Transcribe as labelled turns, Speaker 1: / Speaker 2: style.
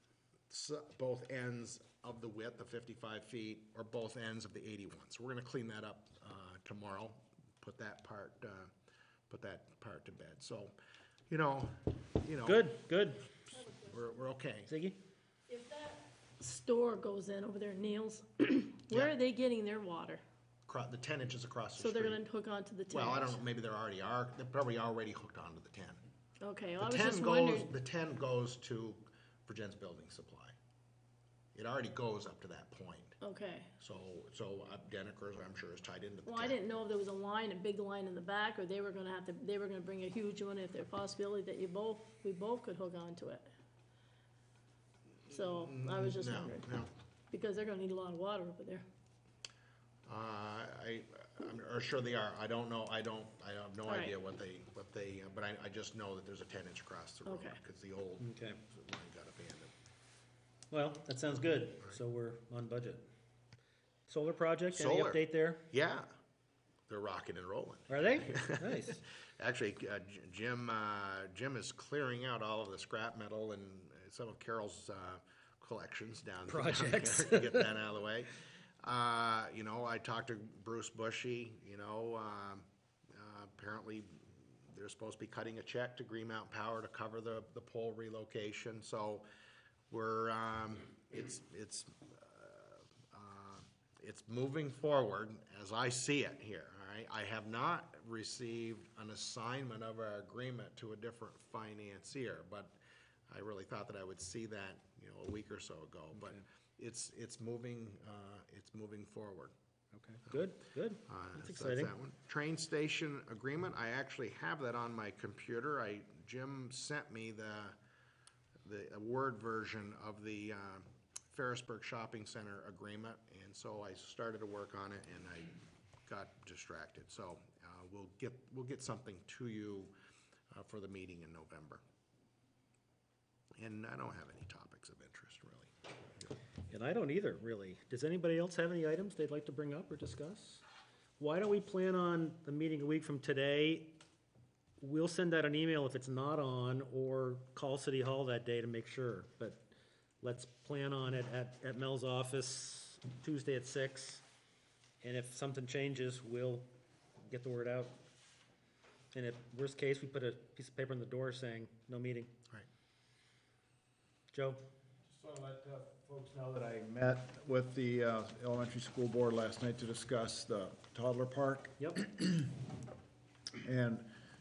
Speaker 1: s- both ends of the width of 55 feet or both ends of the 81. So we're going to clean that up uh, tomorrow, put that part, uh, put that part to bed. So, you know, you know.
Speaker 2: Good, good.
Speaker 1: We're, we're okay.
Speaker 2: Ziggy?
Speaker 3: If that store goes in over there, Neil's, where
Speaker 1: Yeah.
Speaker 3: are they getting their water?
Speaker 1: Cro- The 10 inches across the
Speaker 3: So
Speaker 1: street.
Speaker 3: they're gonna hook onto the ten?
Speaker 1: Well, I don't know, maybe they're already are, they're probably already hooked onto the 10.
Speaker 3: Okay, well, I
Speaker 1: The
Speaker 3: was
Speaker 1: 10
Speaker 3: just
Speaker 1: goes,
Speaker 3: wondering,
Speaker 1: the 10 goes to Virgin's Building Supply. It already goes up to that point.
Speaker 3: okay.
Speaker 1: So, so uh, Deniker's, I'm sure, is tied into the
Speaker 3: Well, I
Speaker 1: 10.
Speaker 3: didn't know if there was a line, a big line in the back, or they were gonna have to, they were gonna bring a huge one, if there's a possibility that you both, we both could hook onto it. So, I was just
Speaker 1: No,
Speaker 3: wondering,
Speaker 1: no.
Speaker 3: because they're gonna need a lot of water over there.
Speaker 1: Uh, I, I'm or sure they are. I don't know. I don't, I have no
Speaker 3: All right.
Speaker 1: idea what they, what they, uh, but I, I just know that there's a 10 inch across the road.
Speaker 3: Okay.
Speaker 1: Because the old line
Speaker 2: Okay.
Speaker 1: got abandoned.
Speaker 2: Well, that sounds good. So we're on budget. Solar project, any
Speaker 1: Solar.
Speaker 2: update there?
Speaker 1: Yeah, they're rocking and rolling.
Speaker 2: Are they? Nice.
Speaker 1: Actually, uh, J- Jim, uh, Jim is clearing out all of the scrap metal and some of Carol's uh, collections down.
Speaker 2: Projects.
Speaker 1: to Get that out of the way. Uh, You know, I talked to Bruce Bushy, you know, um, uh, apparently they're supposed to be cutting a check to Green Mountain Power to cover the, the pole relocation. So we're, um, it's, it's uh, it's moving forward as I see it here, all right? I have not received an assignment of our agreement to a different financier, but I really thought that I would see that, you know, a week or so ago, but it's, it's moving, uh, it's moving forward.
Speaker 2: Okay, good, good.
Speaker 1: Uh, so
Speaker 2: That's exciting.
Speaker 1: that one. Train station agreement, I actually have that on my computer. I, Jim sent me the, the a Word version of the um, Ferrisburg Shopping Center agreement, and so I started to work on it, and I got distracted. So uh, we'll get, we'll get something to you uh, for the meeting in November. And I don't have any topics of interest, really.
Speaker 2: And I don't either, really. Does anybody else have any items they'd like to bring up or discuss? Why don't we plan on the meeting a week from today? We'll send out an email if it's not on, or call City Hall that day to make sure. But let's plan on it at, at Mel's office Tuesday at six. And if something changes, we'll get the word out. And if, worst case, we put a piece of paper on the door saying, no meeting.
Speaker 1: All right.
Speaker 2: Joe?
Speaker 4: Just want to let uh, folks know that I met with the uh, elementary school board last night to discuss the toddler park,
Speaker 2: Yep.
Speaker 4: and,